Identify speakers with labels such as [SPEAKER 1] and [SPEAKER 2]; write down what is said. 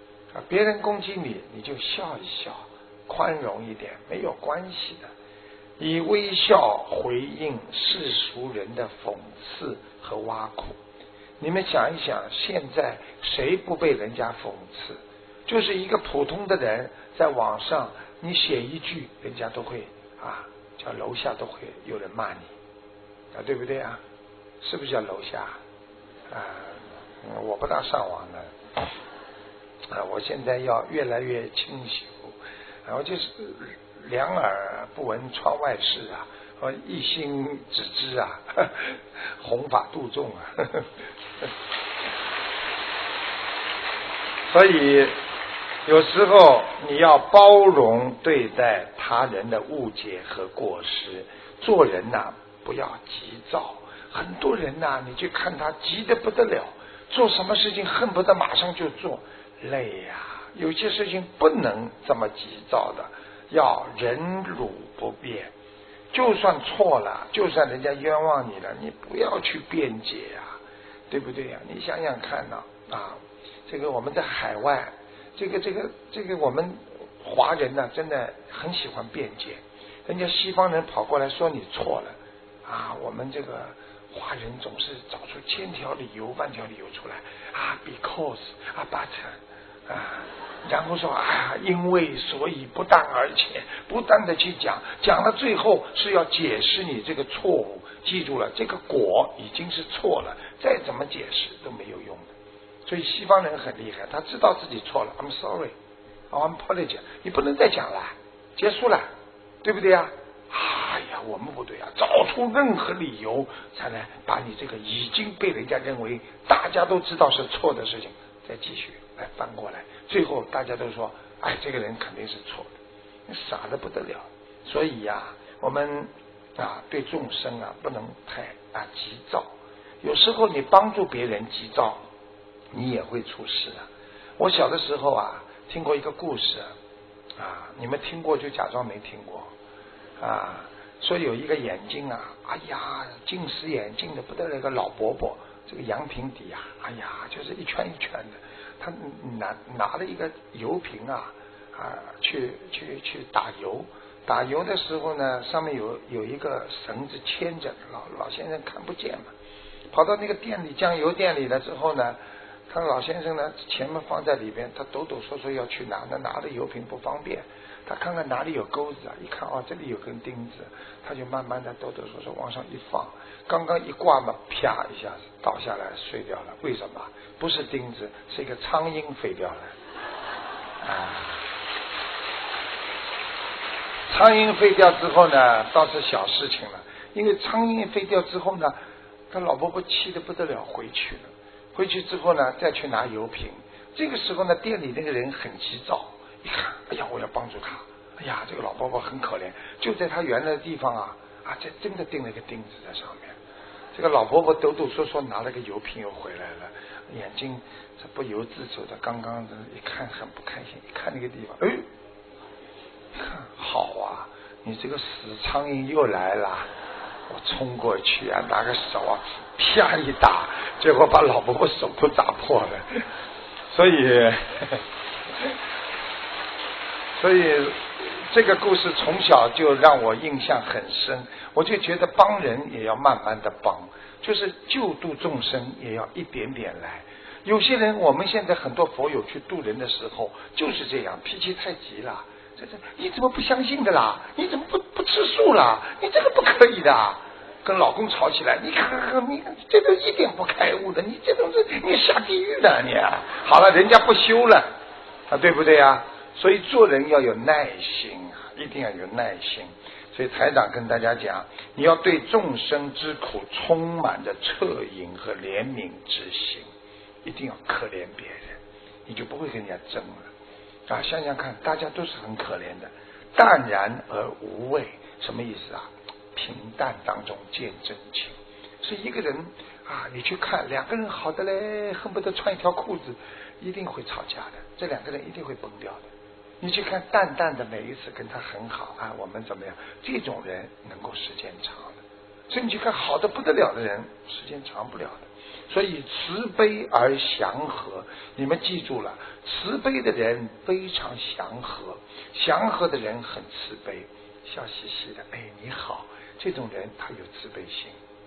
[SPEAKER 1] 别人攻击你，你就笑一笑，宽容一点，没有关系的。以微笑回应世俗人的讽刺和挖苦。你们想一想，现在谁不被人家讽刺？就是一个普通的人，在网上你写一句，人家都会啊，叫楼下都会有人骂你啊，对不对啊？是不是叫楼下啊？我不大上网的啊，我现在要越来越清醒，然后就是。两耳不闻窗外事啊，一心只知啊，弘法度众啊。所以有时候你要包容对待他人的误解和过失，做人呐不要急躁。很多人呐，你去看他急得不得了，做什么事情恨不得马上就做，累呀。有些事情不能这么急躁的。要忍辱不变，就算错了，就算人家冤枉你了，你不要去辩解呀，对不对呀？你想想看呐，啊，这个我们在海外，这个这个这个我们华人呢，真的很喜欢辩解，人家西方人跑过来说你错了，啊，我们这个华人总是找出千条理由万条理由出来，啊，because 啊，but 啊。然后说啊，因为所以不但而且不断的去讲，讲到最后是要解释你这个错误。记住了，这个果已经是错了，再怎么解释都没有用的。所以西方人很厉害，他知道自己错了，I'm sorry，I'm apology，你不能再讲了，结束了，对不对呀？哎呀，我们不对啊，找出任何理由才能把你这个已经被人家认为大家都知道是错的事情再继续来翻过来。最后大家都说，哎，这个人肯定是错的，傻的不得了。所以呀，我们啊对众生啊不能太啊急躁。有时候你帮助别人急躁，你也会出事的。我小的时候啊听过一个故事啊，你们听过就假装没听过啊。说有一个眼睛啊，哎呀，近视眼镜的不得了，一个老伯伯，这个羊平底啊，哎呀，就是一圈一圈的。他拿拿了一个油瓶啊啊，去去去打油，打油的时候呢，上面有有一个绳子牵着，老老先生看不见嘛。跑到那个店里酱油店里了之后呢，他老先生呢钱嘛放在里边，他抖抖嗦嗦要去拿，那拿着油瓶不方便。他看看哪里有钩子啊，一看哦这里有根钉子，他就慢慢的抖抖嗦嗦往上一放，刚刚一挂嘛，啪一下子倒下来碎掉了。为什么？不是钉子，是一个苍蝇飞掉了。啊，苍蝇飞掉之后呢，倒是小事情了。因为苍蝇飞掉之后呢，他老婆婆气得不得了，回去了。回去之后呢，再去拿油瓶。这个时候呢，店里那个人很急躁，一看，哎呀，我要帮助他。哎呀，这个老婆婆很可怜，就在他原来的地方啊，啊，这真的钉了一个钉子在上面。这个老婆婆抖抖嗦嗦拿了个油瓶又回来了。眼睛这不由自主的，刚刚的一看很不开心，一看那个地方，哎，看好啊，你这个死苍蝇又来了，我冲过去啊，拿个手啊，啪一打，结果把老婆婆手都打破了。所以，所以这个故事从小就让我印象很深，我就觉得帮人也要慢慢的帮。就是救度众生也要一点点来。有些人，我们现在很多佛友去度人的时候就是这样，脾气太急了。这这，你怎么不相信的啦？你怎么不不吃素啦？你这个不可以的。跟老公吵起来，你看看你这个一点不开悟的，你这种是你下地狱的你。好了，人家不修了，啊，对不对啊？所以做人要有耐心啊，一定要有耐心。所以台长跟大家讲，你要对众生之苦充满着恻隐和怜悯之心，一定要可怜别人，你就不会跟人家争了。啊，想想看，大家都是很可怜的，淡然而无畏，什么意思啊？平淡当中见真情。所以一个人啊，你去看两个人好的嘞，恨不得穿一条裤子，一定会吵架的，这两个人一定会崩掉的。你去看淡淡的每一次跟他很好啊，我们怎么样？这种人能够时间长的。所以你去看好的不得了的人，时间长不了的。所以慈悲而祥和，你们记住了，慈悲的人非常祥和，祥和的人很慈悲，笑嘻嘻的。哎，你好，这种人他有慈悲心